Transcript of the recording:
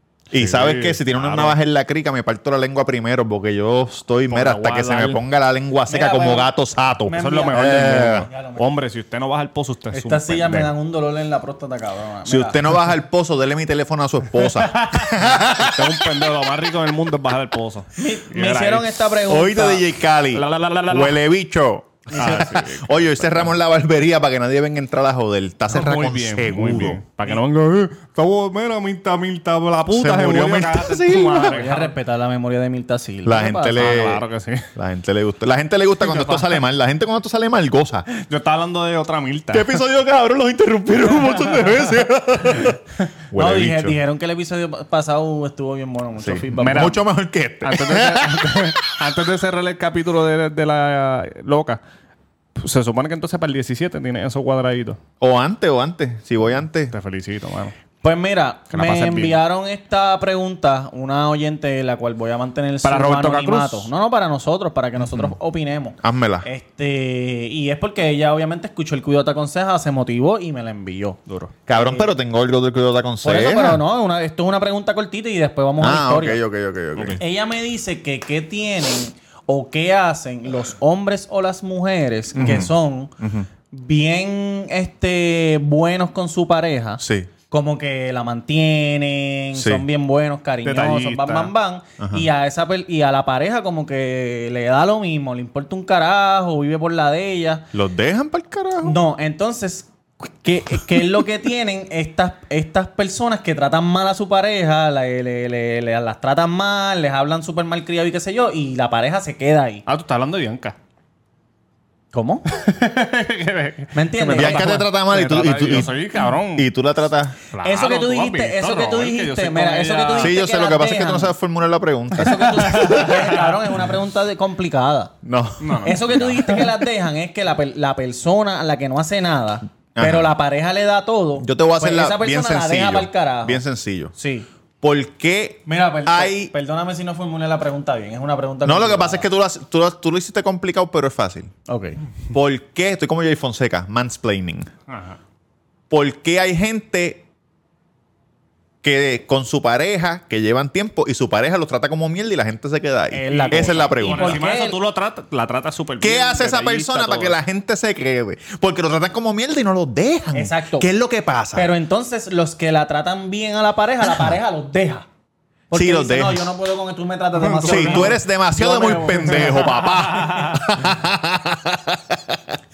Sí, sabes que si tiene una claro. navaja en la crica, me parto la lengua primero porque yo estoy, Con mira, la hasta que se me guadal. ponga la lengua seca Mira, como bueno, gato sato. me Eso es lo mejor Eh. del mundo. Hombre, si usted no baja al pozo, usted es un Estas sillas me pendejo. dan un dolor en la próstata, cabrón. Si usted no baja el pozo, dele mi teléfono a su esposa. Usted Este es un pendejo. Lo más rico del mundo es bajar al pozo. Y Me era hicieron eh, ahí. esta pregunta. Oíste, DJ Cali. La, la, la, la, la, la. Huele bicho. Oye, hoy cerramos la barbería para que nadie venga a entrar a joder. Está cerrada Muy con bien, seguro. muy bien. Para que no venga, eh, está bu- mira, Minta, Minta, la puta Se se murió murió, Mirta cagaste en tu Silva. madre, Voy a cabrón. respetar la memoria de Mirta Silva. La ¿Qué gente pasa? le. Ah, claro que sí. La gente le gusta. La gente le gusta cuando esto sale mal. La gente cuando esto sale mal goza. Yo estaba hablando de otra Milta. ¿Qué episodio, cabrón? Los interrumpieron un montón de veces. Huele No, dije- bicho. dijeron que el episodio pa- pasado estuvo bien bueno. Mucho Sí. feedback. Mira, Mucho mejor que este. antes, de, antes- antes de cerrar el capítulo de, de la eh, loca, se supone que entonces para el 17 tiene esos cuadraditos. O antes, o antes. Si voy antes. Te felicito, mano. Pues mira, Que la me pasen bien. enviaron esta pregunta, una oyente, la cual voy a mantener Para su Roberto anonimato. Cacruz. No, no, para nosotros, para que nosotros opinemos. Házmela. Este, y es porque ella obviamente escuchó el Cuidado te aconseja, se motivó y me la envió. Duro. Cabrón, pero tengo algo del que yo te Por aconsejo. eso, pero no, una- esto es una pregunta cortita y después vamos a la Ah, ok, historia. ok, ok, ok. Ella me dice que qué tienen o qué hacen los hombres o las mujeres que son bien este buenos con su pareja. Sí. Como que la mantienen, Sí. son bien buenos, cariñosos, Detallista. bam, bam, bam. Y a, esa per- y a la pareja como que le da lo mismo, le importa un carajo, vive por la de ella. ¿Los dejan para el carajo? No, entonces, ¿qué, qué es lo que tienen estas, estas personas que tratan mal a su pareja? la- le- le- le- las tratan mal, les hablan súper mal criado y qué sé yo, y la pareja se queda ahí. Ah, tú estás hablando de Bianca. ¿Cómo? ¿Me entiendes? Bianca te trata mal y tú, y tú- yo y- soy cabrón. y tú la tratas. Eso que tú has dijiste, visto, eso que tú Robert, yo dijiste, soy mira, con eso que tú ella- dijiste. Sí, yo sé. que Lo que las pasa es que tú dejan. no sabes formular la pregunta. Eso que tú dijiste, cabrón, es una pregunta de- complicada. No. Eso que tú dijiste que las dejan es que la, per- la persona a la que no hace nada, pero la pareja le da todo. Yo te voy a pues hacer la esa persona bien la deja sencillo. para el carajo. Bien sencillo. Sí. ¿Por qué Mira, pues, per- hay per- perdóname si no formulé la pregunta bien. Es una pregunta. No, lo que pasa es que tú lo, has- tú lo- tú lo hiciste complicado, pero es fácil. Ok. ¿Por qué? Estoy como Jay Fonseca, mansplaining. Ajá. ¿Por qué hay gente que con su pareja, que llevan tiempo, y su pareja los trata como mierda y la gente se queda ahí? Es la Esa cosa. es la Y pregunta. por ¿Por encima de qué? eso tú lo tratas, la tratas súper bien. ¿Qué hace esa detallista, persona para todo. que la gente se quede? Porque lo tratan como mierda y no los dejan. Exacto. ¿Qué es lo que pasa? Pero entonces, los que la tratan bien a la pareja, la pareja los deja. Porque Sí, los dice, deja. No, yo no puedo con que tú me tratas demasiado. Sí, bien". tú eres demasiado Yo muy me voy. pendejo, papá.